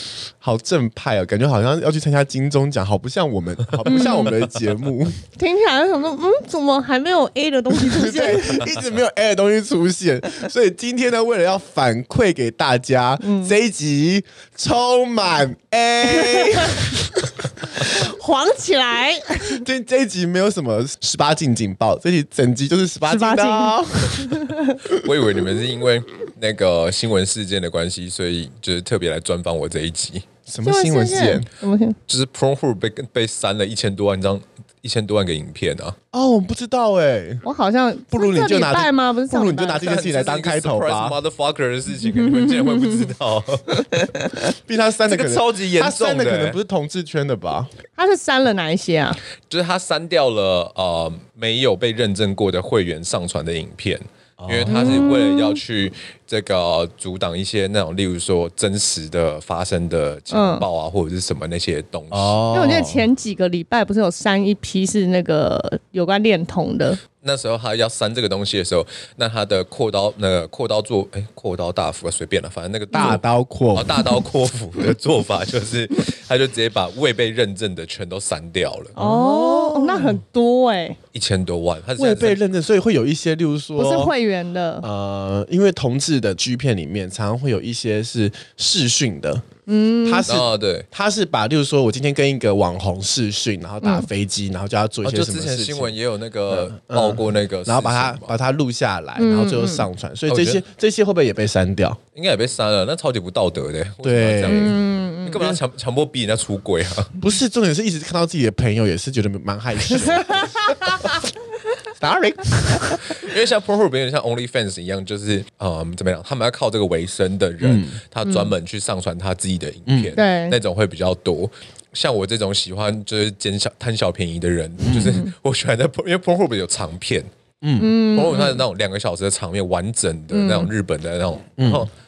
好正派哦，感觉好像要去参加金钟奖，好不像我们，好不像我们的节目，听起来想说，嗯，怎么还没有 A 的东西出对现？，一直没有 A 的东西出现，所以今天呢，为了要反馈给大家，这一集充 满 A，黄起来，这这一集没有什么十八禁警报，这一集整集就是十八禁的哦，我以为你们是因为那个新闻事件的关系，所以就是特别来专访我这一集。什么新闻事件？我们看就是 Pornhub 被被删了一千多万张，一千多万个影片啊！哦，我不知道哎、我好像不如你就拿这礼拜吗？不是不上如礼你拜就拿啊这件事情来当开 头吧 m o t h e r f u c k e r 的事情，你们竟然会不知道？毕竟他删的可能这个超级严重的欸他删的可能不是同志圈的吧？他是删了哪一些啊？就是他删掉了呃没有被认证过的会员上传的影片，哦因为他是为了要去这个呃阻挡一些那种，例如说真实的发生的强暴啊，或者是什么那些东西。哦因为我记得前几个礼拜不是有删一批是那个有关恋童的，那时候他要删这个东西的时候，那他的扩刀那个扩刀做哎扩刀大斧啊随便了，反正那个大做刀阔哦，斧。大刀阔斧的做法就是， 他就直接把未被认证的全都删掉了，哦，那很多哎、一千多万，他未现被在认证，所以会有一些，例如说，不是会员的，呃，因为同志的 G 片里面常常会有一些是视讯的，嗯，他是。啊对，他是把，例如说，我今天跟一个网红视讯，然后打飞机，然后叫他做嗯一哦，些就什么之前事新情，嗯闻也有那个报过那个事情嘛，然后把他把他录下来，然后最后上传。所以哦这我觉些得这些会不会也被删掉？应该也被删了，那超级不道德的，为对嗯什么要这样你干嘛要强强迫逼人家出轨啊？不是，重点是一直看到自己的朋友，也是觉得蛮害羞的。Sorry，因为像 Pornhub 有点像 OnlyFans 一样，就是嗯怎么样，他们要靠这个为生的人，嗯他专门去上传他自己的影片，对那种会比较多。像我这种喜欢就是捡小贪小便宜的人，嗯就是我喜欢在 Porn- 因为 Pornhub 有长片，嗯，Pornhub 它的那种两个小时的场面，完整的那种日本的那种，嗯然后。